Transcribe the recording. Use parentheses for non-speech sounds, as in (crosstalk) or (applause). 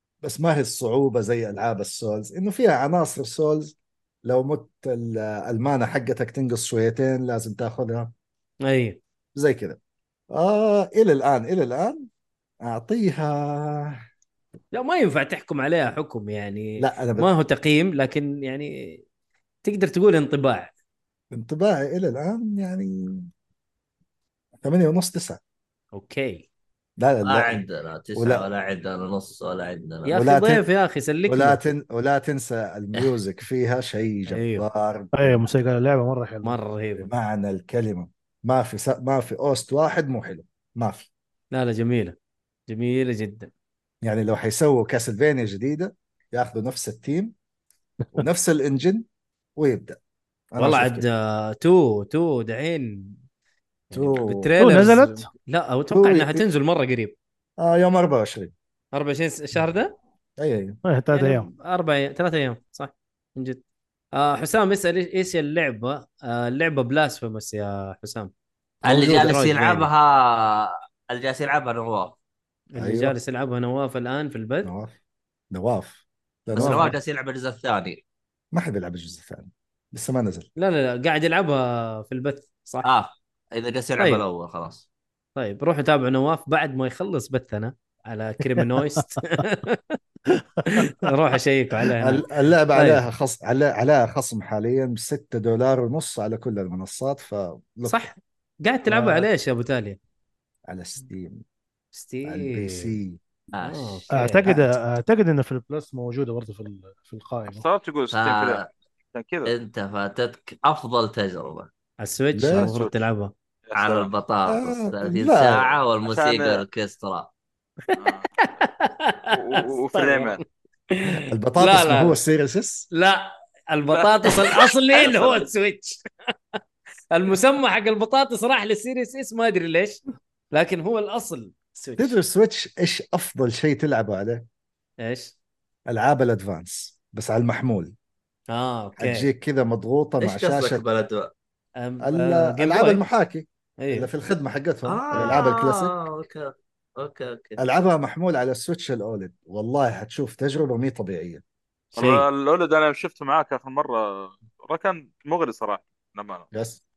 بس ما هي الصعوبه زي العاب السولز انه فيها عناصر سولز لو مت ال- المانا حقتك تنقص شويتين لازم تاخذها اي زي كذا آه الى الان الى الان اعطيها لا ما ينفع تحكم عليها حكم يعني لا انا ما هو تقييم لكن يعني تقدر تقول انطباع انطباعي الى الان يعني ثمانية ونص تسعة اوكي لا لا, ما لا. عندنا تسعة ولا- ولا, عندنا نص ولا عندنا يا ولا اخي ت- ضيف يا اخي سلك ولا له تن... ولا تنسى الميوزك فيها شيء (laughs) أيوه. جبار ايوه موسيقى اللعبه مره حلوه مرة رهيبة بمعنى الكلمة ما في س... ما في اوست واحد مو حلو ما في لا لا جميلة جميلة جدا يعني لو حيسووا كاسلفينيا جديدة ياخذوا نفس التيم ونفس الانجن ويبدا أنا والله أشوف عاد كده. آه، تو تو دحين يعني تو. بالتريلرز- تو نزلت؟ لا تو اتوقع انها ي- تنزل مرة قريب آه يوم 24 24 الشهر ده اي اي ايه ثلاث يعني ايام اربع ايام ثلاث ايام صح من جد آه حسام اسال إيش- ايش هي اللعبه آه اللعبه بلاسفيموس يا حسام اللي موجودة جالس رويد يلعبها اللي جالس يلعبها نواف اللي أيوة. جالس يلعبها نواف الان في البث نواف نواف لا، بس نواف نواف جالس يلعب الجزء الثاني ما حد يلعب الجزء الثاني لسه ما نزل لا لا لا قاعد يلعبها في البث صح آه. اه اذا جالس يلعب طيب. الاول خلاص طيب روحوا تابعوا نواف بعد ما يخلص بثنا على كريمنويست (laughs) روح اشيكوا عليه هناك الل- اللعبة طيب. عليها خص على- عليها خصم حاليا 6 دولار ونص على كل المنصات ف صح قاعد تلعبها آه. على ايش يا ابو تالي؟ على ستيم إيه. على البي ستيم سي آه، آه. أوكي. اعتقد اعتقد انه في البلس موجوده برضه في ال- في القائمه استغربت تقول 60 آه، بلاي عشان كذا انت فاتتك افضل تجربه على السويتش لا. المفروض سويتش. تلعبها يا على سلام. البطاطس آه، 30 لا. ساعه والموسيقى عشان- الاوركسترا آه. و- وفي اليمن البطاطس لا، ما لا. هو السيريس اس لا البطاطس الاصلي اللي هو السويتش (laughs) المسمى حق البطاطس راح للسيريس اس ما ادري ليش لكن هو الاصل تدري سويتش السويتش ايش افضل شيء تلعبه عليه؟ ايش؟ العاب الادفانس بس على المحمول اه اوكي حتجيك كذا مضغوطة مع ايش قصدك شاشة بلد أم- ال- آه، جيم العاب بوي. المحاكي اللي أيوه. في الخدمة حقتهم إيه. آه، الالعاب الكلاسيك اوكي اوكي اوكي العبها محمول على السويتش الاولد والله حتشوف تجربه مي طبيعيه والله شيء الاولد انا شفته معاك اخر مره والله كان مغري صراحه للامانه بس